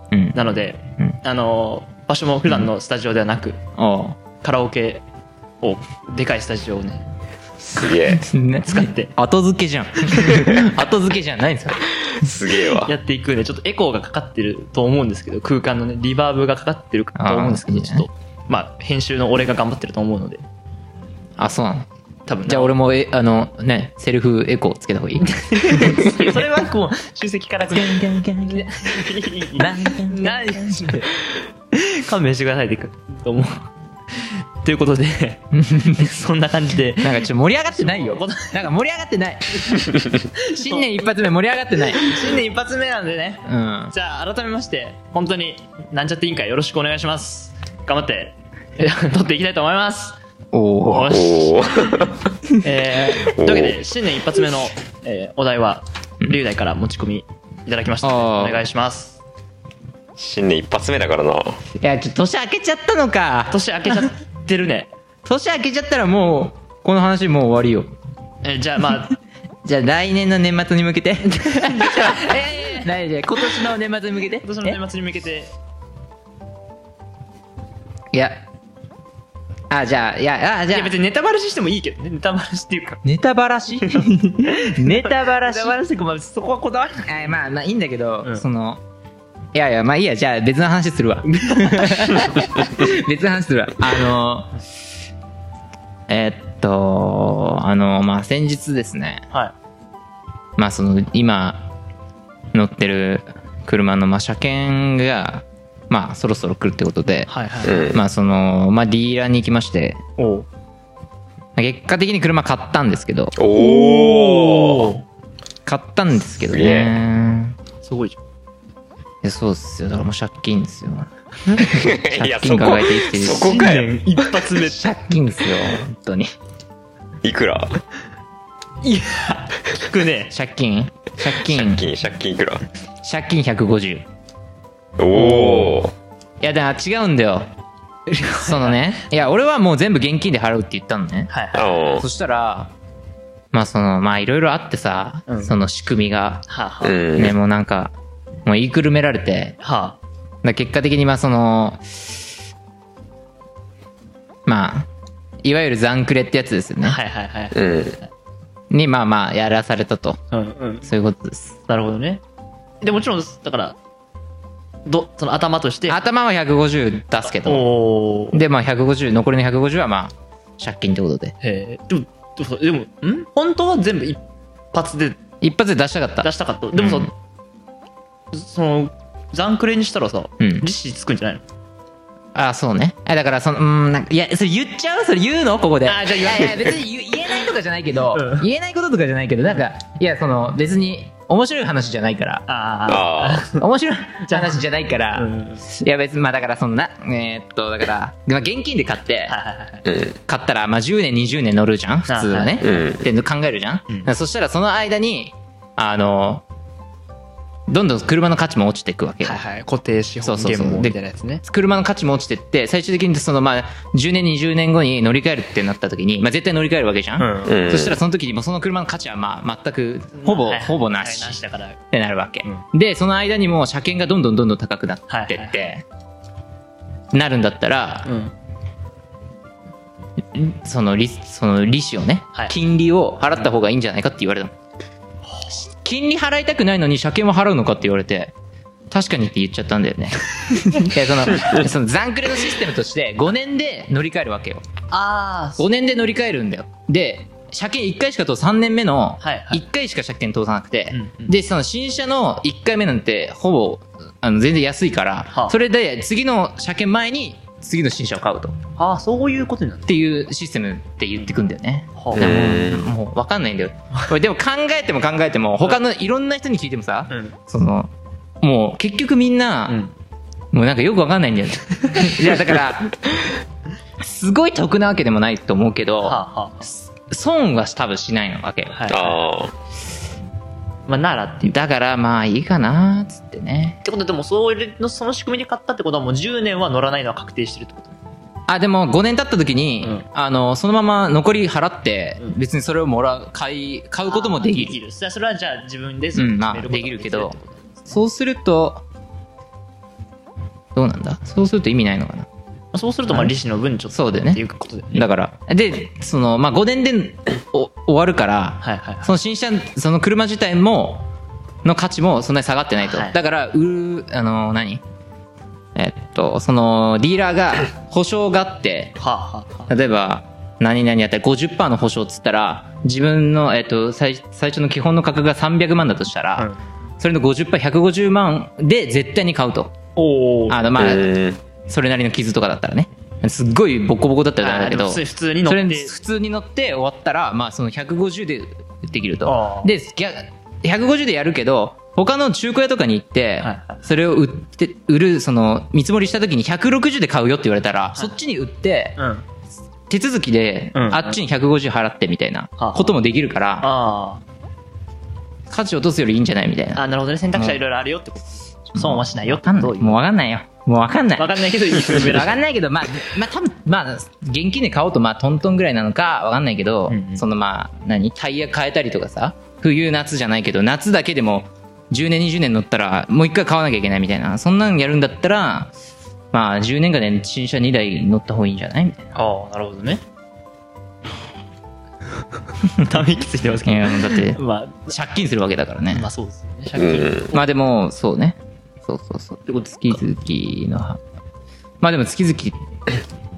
うん。なので、うんあの、場所も普段のスタジオではなく、あカラオケを、でかいスタジオをね、すげえ。あ。ね、使って、後付けじゃん。 後付けじゃん。ないんですかすげえわや。っていくんで、ちょっとエコーがかかってると思うんですけど、空間のね、リバーブがかかってると思うんですけあど、ーちょっと、まあ、編集の俺が頑張ってると思うので、あ、そうなの。多分ねじゃあ俺も、え、あの、ね、セルフエコーつけた方がい い。それはこう、集積からこう、何勘弁してくださいっていくと思う。とということでそんな感じでなんかちょっと盛り上がってないよ。 なんか盛り上がってない。 新年一発目盛り上がってない。新年一発目なんでねうん。じゃあ改めまして本当になんちゃって委員会よろしくお願いします頑張って撮っていきたいと思いますおよーしおーえーというわけで新年一発目の、えーお題は龍大から持ち込みいただきましたあおー願いします新年一発目だからないや、ちょっと年明けちゃったのか。年明けちゃってるね、年明けちゃったらもう、この話もう終わりよ。えーじゃあまあ じゃあ来年の年末に向 けて。 えー来年今年の年末に向けて。今年の年末に向けてえいや。あ、じゃあ、いや、あ、いじゃやあ別。にネタバレししてもいいけどねネタバレしっていうかネタバ ラシネタバラネシタバレしてまあそこはこだわりないあまあまあいいんだけど、うんそのいやいやまあいいやじゃあ別の話する わ別の話するわあのえっとあのまあ先日ですねはまあその今乗ってる車のまあ車検がまあそろそろ来るってことでい、はいはういんまあそのまあディーラーに行きましておう結果的に車買ったんですけどおおー買ったんですけどすげねすごいじゃんいやそうっすよだからもう借金ですよ いや借そ金こ抱えて生きてるしそこかよ一発目借金ですよ本当にいくらいや聞く ね借金借金借金借金いくら借金150いおおやだから違うんだよそのねいや俺はもう全部現金で払うって言ったのねはいはいあおそしたらまあそのまあいろいろあってさ、うんその仕組みがはあはあ、うんねもうなんかもう言いくるめられてはあだから結果的にまあそのまあいわゆる残クレってやつですよね、はいはいはいうんにまあまあやらされたとうんうんそういうことですなるほどねでもちろんだからどその頭として頭は150出すけどおおでまあ150残りの150はまあ借金ってことでへえでもでもさでもん本当は全部一発で一発で出したかった出したかったでもさ、その残クレにしたらさ、うん利子つくんじゃないのああそうねあだからそのうんなんかいやそれ言っちゃうそれ言うのここであじゃあ言わないやいや別に言言えないとかじゃないけど、うん言えないこととかじゃないけどなんかいやその別に面白い話じゃないからああ面白い話じゃないから、うんいや別にまあだからそんなえーっとだから、まあ、現金で買ってあはいはいはいあうん買ったら、まあ、10年20年乗るじゃん普通はね、うんで考えるじゃん、そしたらその間にあのどんどん車の価値も落ちていくわけよ、はいはい固定資本そうそう原そう本でみたいなやつね車の価値も落ちてって最終的にその、まあ、10年20年後に乗り換えるってなった時に、まあ、絶対乗り換えるわけじゃん、うんうんそしたらその時にもうその車の価値は、まあ、全くほぼ、はいはいほぼなはいなししだからってなるわけ、でその間にもう車検がどんどんどんどん高くなってって、はいはなるんだったら、うんその利その利子をね、はい金利を払った方がいいんじゃないかって言われたの、金利払いたくないのに車検は払うのかって言われて確かにって言っちゃったんだよね いやそのその残クレのシステムとして5年で乗り換えるわけよあ5年で乗り換えるんだよで車検1回しか通3年目のはいはい1回しか車検通さなくて、うんうんでその新車の1回目なんてほぼあの全然安いから、はあそれで次の車検前に次の新車を買うとっあああそういうことになるていうシステムって言ってくんだよね、はうあんもう分かんないんだよ 俺でも考えても考えても他のいろんな人に聞いてもさ、うんそのもう結局みんな、うんもうなんかよく分かんないんだよ いやだからすごい得なわけでもないと思うけど、はあは損は多分しないわけよあはいああまあならっていうだからまあいいかなーっつってねってことはでもそれのその仕組みで買ったってことはもう10年は乗らないのは確定してるってことあでも5年経った時に、うんあのそのまま残り払って、うん別にそれをもらう買い買うこともできるるそれはじゃあ自分でうんまあできるけどそうするとどうなんだそうすると意味ないのかなそうするとまあ利子の分ちょっとそうだよねっていうことだよねだからでその、まあ、5年でお終わるから、はいはいはいその新車その車自体もの価値もそんなに下がってないと、はいだから売るあの何えっとそのディーラーが保証があってはあはあは例えば何々やったら50%の保証っつったら自分の、えっと、最最初の基本の価格が300万だとしたら、それの 50%150 万で絶対に買うとおおあのまあうんそれなりの傷とかだったらねすっごいボコボコだったらダメだけあどーでも普通普通に乗ってそれ普通に乗って終わったら、まあ、その150でできるとあーで逆150でやるけど他の中古屋とかに行っはていはいそれを売って売るその見積もりした時に160で買うよって言われたらそっちに売ってうんあ手続きでうんあっちに150払ってみたいなこともできるからあ価値落とすよりいいんじゃないみたいなあなるほどね選択肢はいろいろあるよってこと損はしないよってことを言うもう分かんないよもう分かんないわかんないけ どいい勧め分だしかんないけど、まあ、まあ、多分まあ、現金で買おうと、まあ、トントンぐらいなのか、わかんないけど、うんうんその、まあ、何タイヤ変えたりとかさ、冬、夏じゃないけど、夏だけでも、10年、20年乗ったら、もう一回買わなきゃいけないみたいな、そんなんやるんだったら、まあ、10年間で新車2台乗った方がいいんじゃないみたいな。ああなるほど ねため息ついてますいけやだってど、ま借金するわけだからね。あまあそうですよね借う金ん。まあでも、そうね。そうそうそう。月々のは、まあでも月々、